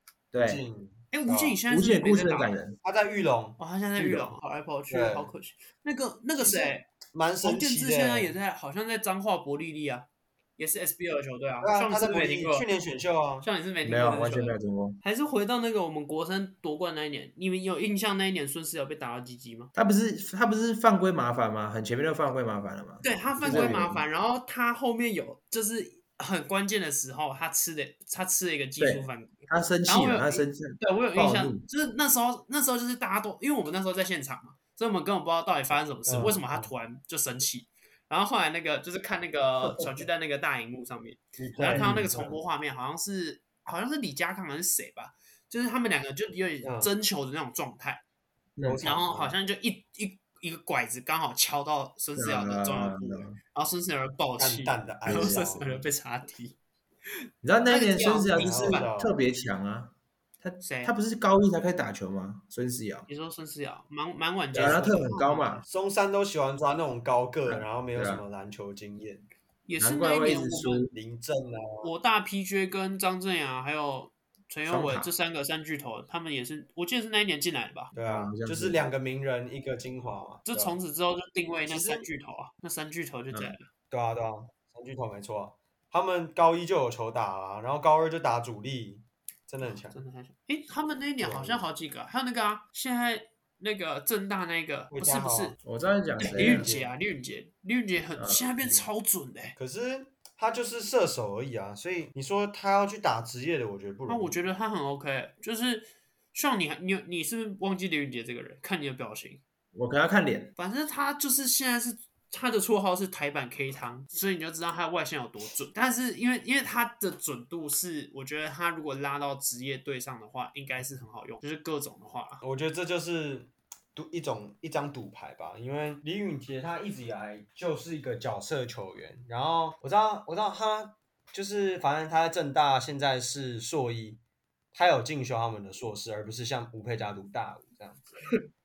对，进，哎，吴敬颖现在哦吴是健没故在事很打感人，他在玉龙，哦，他现在在玉玉龙龙，跑来跑去，对好可惜。那个那个其实谁，蛮神洪建奇志的。现在也在，好像在彰化伯利利啊，也是 SBL 的球队啊。对啊，像你他在是国没听立过，去年选秀啊，像你是没听没过有这个完球全没队有。听过。还是回到那个我们国三夺冠那一年，你们有印象那一年孙思瑶被打到鸡鸡吗？他不是他不是犯规麻烦吗？很前面就犯规麻烦了吗？对他犯规麻烦，然后他后面有就是很关键的时候，他吃的他吃了一个技术对犯规。他生气然后我了，有他生气了。对我有印暴象怒，就是那时候那时候就是大家都因为我们那时候在现场嘛，所以我们根本不知道到底发生什么事，嗯为什么他嗯突然就生气。然后后来那个就是看那个小巨蛋那个大荧幕上面，啊然啊后看到嗯那个重播画面，好像是好像是李佳康还是谁吧，就是他们两个就有点嗯争球的那种状态，啊嗯然后好像就一一一个拐子刚好敲到孙思瑶的重要部嗯位，然后孙思瑶就爆气淡，淡的哀然后孙思瑶就伤。被插踢。你知道那一年孙思瑶就是那个叫特别强啊，他谁他不是高一才开始打球吗？孙思瑶，你说孙思瑶蛮蛮晚接然后啊他触特的很高嘛，中山都喜欢抓那种高个，嗯然后没有对啊什么篮球经验，也是难怪那一会一年我直们输。林振啊，我大 PJ 跟张镇阳还有陈宥双伟塔这三个三巨头，他们也是，我记得是那一年进来的吧？对啊嗯好，像就是是两个名人一个精华嘛。就对啊从此之后就定位那其实三巨头啊，那三巨头就嗯在了。对啊对啊，三巨头没错啊，他们高一就有球打啊，然后高二就打主力，真的很强。真的太强！哎，他们那一年好像好几个啊，还有那个啊，现在那个正大那个魏不佳是不豪啊是我知道你讲李谁允啊，杰啊，李允杰，李允杰很嗯现在变超准的欸。可是他就是射手而已啊，所以你说他要去打职业的，我觉得不容那易。我觉得他很 OK，就是像你，你你是不是忘记李允杰这个人？看你的表情，我给他看脸，反正他就是现在是他的绰号是台版 K 汤，所以你就知道他的外线有多准。但是因为因为他的准度是，我觉得他如果拉到职业队上的话，应该是很好用，就是各种的话啊。我觉得这就是赌一种一张赌牌吧，因为李允杰他一直以来就是一个角色球员，然后我知道我知道他就是反正他在正大现在是硕一，他有进修他们的硕士，而不是像吴佩嘉读大五这样子。